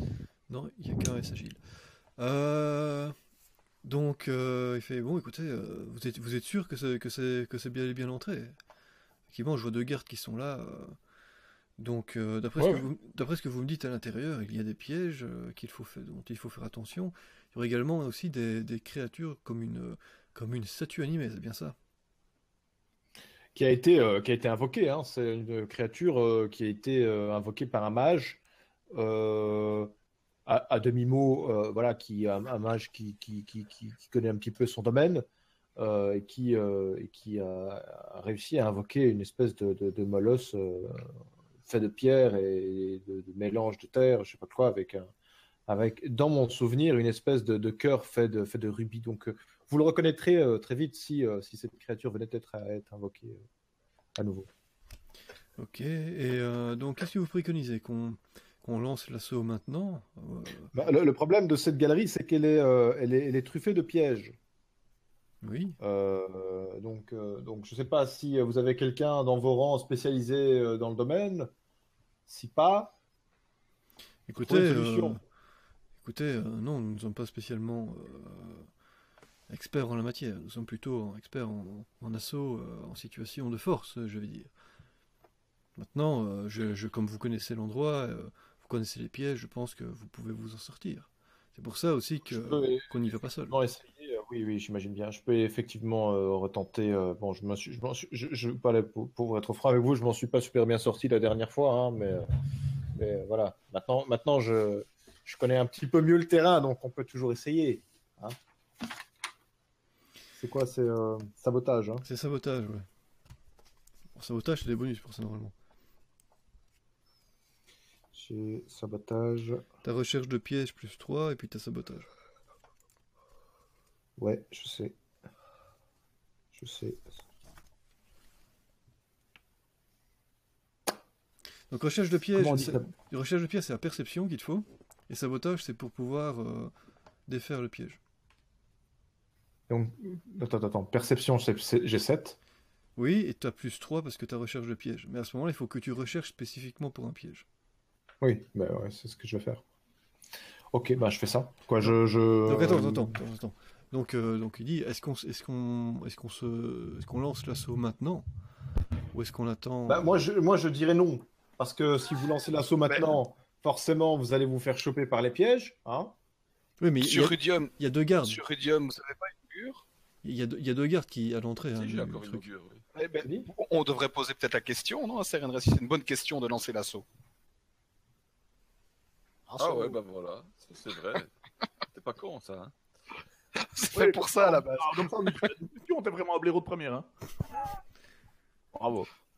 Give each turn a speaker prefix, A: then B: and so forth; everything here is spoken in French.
A: Non, il y a qu'un S agile. Euh, donc, euh, il fait bon, écoutez, euh, vous êtes vous êtes sûr que c'est que c'est que c'est bien et bien l'entrée Effectivement, je vois deux gardes qui sont là. donc, d'après
B: Ouais,
A: ce que
B: ouais.
A: vous d'après ce que vous me dites à l'intérieur, il y a des pièges qu'il faut faire, dont il faut faire attention. Il y aurait également aussi des, des créatures comme une comme une statue animée, c'est bien ça?
B: Qui a été, euh, qui a été invoqué. Hein. C'est une créature euh, qui a été euh, invoquée par un mage. À, demi-mot, euh, voilà, qui un, un mage qui, connaît un petit peu son domaine euh, et qui, euh, a, réussi à invoquer une espèce de, de, molosse fait de pierre et de, mélange de terre, je sais pas quoi, avec un, avec dans mon souvenir une espèce de, cœur fait de, fait de rubis. Donc vous le reconnaîtrez très vite si, si cette créature venait à être invoquée à nouveau.
A: Ok. Et donc, qu'est-ce que vous préconisez? Qu'on qu'on lance l'assaut maintenant Euh,
B: Bah, le, le problème de cette galerie, c'est qu'elle est, euh, elle est, elle est truffée de pièges.
A: Oui.
B: Euh, donc, euh, donc, je ne sais pas si vous avez quelqu'un dans vos rangs spécialisé dans le domaine. Si pas,
A: Écoutez, écoutez, non, nous ne sommes pas spécialement experts en la matière. Nous sommes plutôt experts en, en assaut, en situation de force, je vais dire. Maintenant, je, je- comme vous connaissez l'endroit, connaissez les pièges, je pense que vous pouvez vous en sortir. C'est pour ça aussi que
B: peux-
A: qu'on n'y va pas seul.
B: essayer. euh, oui, oui, j'imagine bien. Je peux effectivement euh, retenter. euh, bon, je m'en suis, je, suis- je, je- pas là pour, pour être franc avec vous, je m'en suis pas super bien sorti la dernière fois, hein, mais, mais voilà. Maintenant, maintenant, je, je connais un petit peu mieux le terrain, donc on peut toujours essayer. hein. C'est quoi, c'est euh, sabotage. Hein.
A: C'est sabotage, ouais. Pour sabotage, c'est des bonus pour ça normalement.
B: J'ai sabotage.
A: Ta recherche de pièges plus 3 et puis ta sabotage.
B: Ouais, je sais. Je sais.
A: Donc recherche de
B: ça?
A: recherche de pièges, c'est la perception qu'il te faut. Et sabotage, c'est pour pouvoir euh, défaire le piège.
B: Donc, attends, attends, perception, j'ai 7.
A: Oui, et tu as plus 3 parce que tu as recherche de piège. Mais à ce moment-là, il faut que tu recherches spécifiquement pour un piège.
B: Oui, bah ouais, c'est ce que je vais faire. Ok, bah je fais ça. Quoi, je, je...
A: Donc attends, attends, attends, attends. Donc, euh, donc il dit, est-ce qu'on est qu'on est qu'on se est-ce qu'on lance l'assaut maintenant ou est-ce qu'on attend
B: Bah, moi, je, moi, je dirais non. Parce que si vous lancez l'assaut maintenant, forcément, vous allez vous faire choper par les pièges. Hein
A: Oui, mais
C: Sur
A: a,
C: Rudium,
A: il y a deux gardes.
C: sur Rudium, vous savez pas une mur
A: Il y a, deux- il y a deux gardes qui à l'entrée. hein,
D: oui.
C: Eh ben. On devrait poser peut-être la question, non, c'est une bonne question de lancer l'assaut. Ah,
D: Ah ouais, bah voilà, c'est vrai. T'es pas con, ça. Hein.
C: C'est fait pour ça, à la base.
E: Comme ça, on est on était vraiment un blaireau de première. Hein. Bravo.